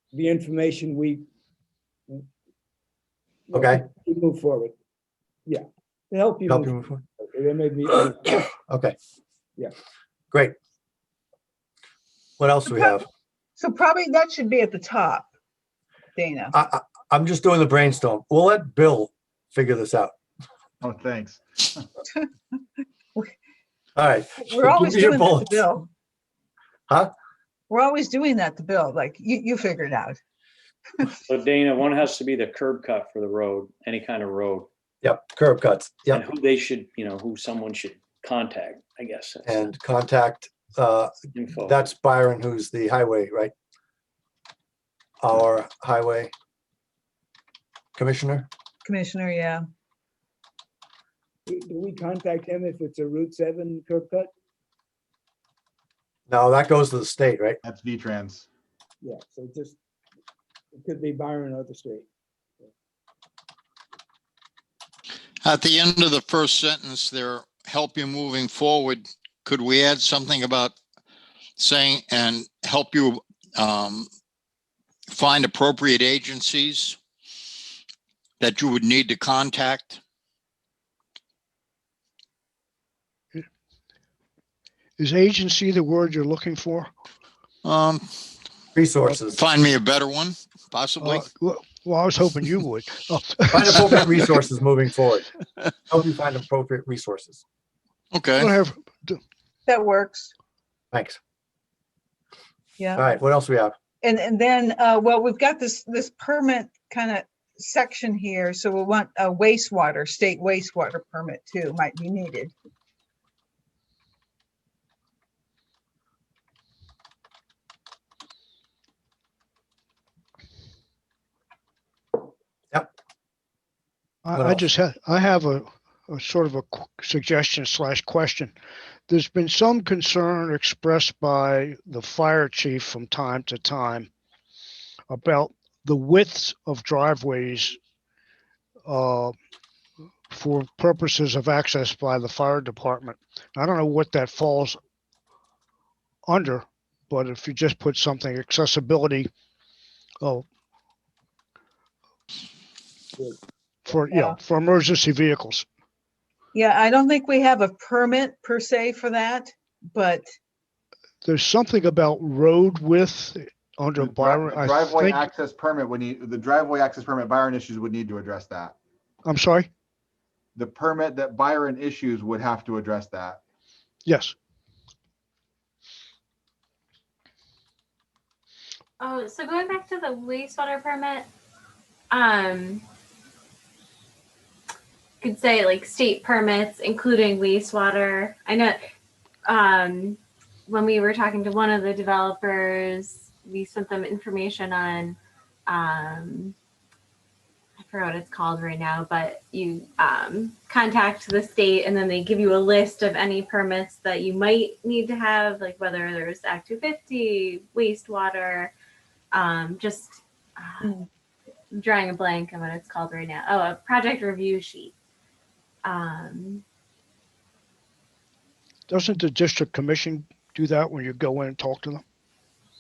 the information we Okay, we move forward. Yeah, to help you. help you move move forward. forward. There may be, Okay. Yeah. Great. What else do we have? So probably that should be at the top, Dana. I, I, I'm just doing the brainstorm. We'll let Bill figure this out. Oh, thanks. All right, We're always give me your doing that to bullets. Bill. Huh? We're always doing that to Bill, like you, you figure it out. So Dana, one has to be the curb cut for the road, any kind of road. yep, curb cuts, And yep, who they should, you know, who someone should contact, I guess. that's and contact, uh, Info. that's Byron, who's the highway, right? Our highway commissioner? Commissioner, yeah. do we contact him if it's a Route 7 curb cut? No, that goes to the state, right? That's V-Trans. Yeah, so just, it could be Byron or the street. At the end of the first sentence there, help you moving forward, could we add something about saying, and help you um, find appropriate agencies that you would need to contact? Is agency the word you're looking for? Um, Resources, Find me a better one, possibly. Uh, Well, well, I was hoping you would. Oh, find appropriate resources moving forward. Help you find appropriate resources. Okay, Whatever. That works. Thanks. Yeah. All right, what else we have? And, and then, uh, well, we've got this, this permit kind of section here, so we want a wastewater, state wastewater permit too, might be needed. What I, I else? just had, I have a, a sort of a qu- suggestion slash question. There's been some concern expressed by the fire chief from time to time about the widths of driveways uh, for purposes of access by the fire department. I don't know what that falls under, but if you just put something accessibility, oh, for, you Yeah. know, for emergency vehicles. Yeah, I don't think we have a permit per se for that, but there's something about road width under The dri- Byron. the I Driveway think, access permit would need, the driveway access permit Byron issues would need to address that. I'm sorry. The permit that Byron issues would have to address that. Yes. Oh, so going back to the wastewater permit, um, could say like state permits, including wastewater. I know, um, when we were talking to one of the developers, we sent them information on, um, I forgot what it's called right now, but you um, contact the state and then they give you a list of any permits that you might need to have, like whether there's Act 250, wastewater, um, just uh, Mm. drawing a blank on what it's called right now. Oh, a project review sheet. Um, Doesn't the district commission do that when you go in and talk to them?